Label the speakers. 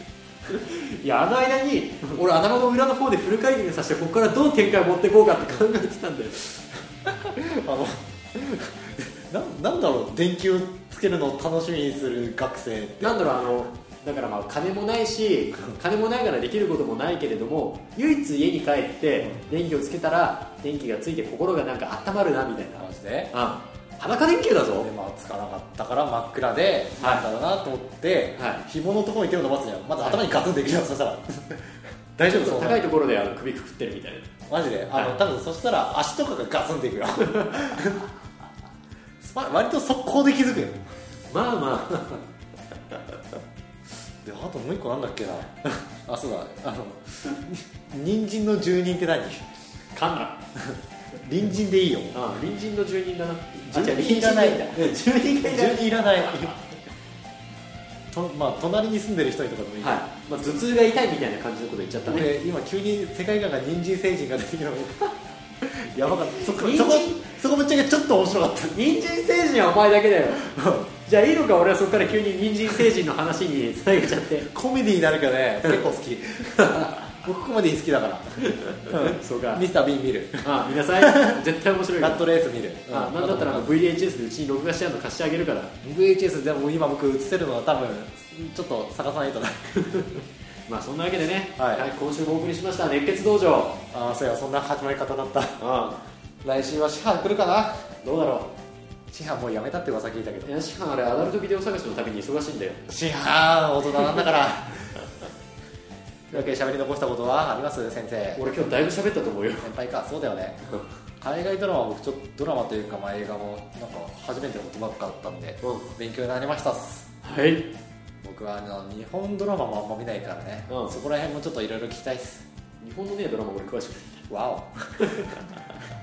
Speaker 1: いやあの間に俺頭の裏の方でフル回転させてここからどう展開持ってこうかって考えてたんだよ
Speaker 2: あの ななんだろう電球つけるの楽しみにする学生って
Speaker 1: なんだろうあのだからまあ金もないし金もないからできることもないけれども唯一家に帰って電気をつけたら電気がついて心がなんか温まるなみたいな
Speaker 2: マジで
Speaker 1: あ裸電球だぞ
Speaker 2: でまあつかなかったから真っ暗で、
Speaker 1: はい
Speaker 2: なんだろうなと思って、
Speaker 1: はい
Speaker 2: 紐のところに手を伸ばすじゃんまず頭にガツンできるじゃん、そしたら 大丈夫そう
Speaker 1: 高いところであの首くくってるみたいな
Speaker 2: マジであの、
Speaker 1: はい
Speaker 2: 多分そしたら足とかがガツンっていくよ スパ割と速攻で気づくよ
Speaker 1: まあま あ
Speaker 2: であともう一個なんだっけなあそうだあの人参の住人って何
Speaker 1: かんな
Speaker 2: 隣人でいいよ
Speaker 1: あ隣人の住人だな
Speaker 2: 住人
Speaker 1: あ違う
Speaker 2: いらな
Speaker 1: 隣人が
Speaker 2: い
Speaker 1: いいんだ 住人がいらな
Speaker 2: 住
Speaker 1: い
Speaker 2: 人いらないとまあ隣に住んでる人にとかでもいい、
Speaker 1: はい、まあ、頭痛が痛いみたいな感じのこと言っちゃったね
Speaker 2: 俺今急に世界観が人参星人が出てき たのやばかったそこ
Speaker 1: 人参
Speaker 2: そこそこぶっちゃけちょっと面白かった
Speaker 1: 人参星人はお前だけだよじゃあいいのか俺はそこから急に人参星人の話につなげちゃって
Speaker 2: コメディになるかね結構 好き僕コメディ好きだから
Speaker 1: そうか
Speaker 2: ミスター・ビーン見る
Speaker 1: あ見なさい絶対面白いか
Speaker 2: ラッ
Speaker 1: ら
Speaker 2: トレース見る
Speaker 1: あなんだったらあの VHS でうちに録画してあるの貸してあげるから
Speaker 2: VHS でも今僕映せるのは多分ちょっと探さないとな
Speaker 1: まあそんなわけでね、
Speaker 2: はい
Speaker 1: 今週もお送りしました熱血道場
Speaker 2: ああそうやそんな始まり方だった
Speaker 1: あ
Speaker 2: 来週はシハ来るかな
Speaker 1: どうだろ
Speaker 2: シハもうやめたって噂聞いたけ
Speaker 1: うい
Speaker 2: ど
Speaker 1: やしかもあれアダルトビデオ探しのために忙しいんだよ
Speaker 2: シハ大人なんだから というわけで喋り残したことはあります先生
Speaker 1: 俺今日だいぶ喋ったと思うよ
Speaker 2: 先輩かそうだよね海外ドラマは僕ちょっとドラマというかまあ映画もなんか初めてのことばっかだったんで
Speaker 1: うん
Speaker 2: 勉強になりましたっす
Speaker 1: はい
Speaker 2: 僕はあの日本ドラマもあんま見ないからね、
Speaker 1: うん
Speaker 2: そこら辺もちょっといろいろ聞きたいっす
Speaker 1: 日本のねドラマ俺詳しくない
Speaker 2: わ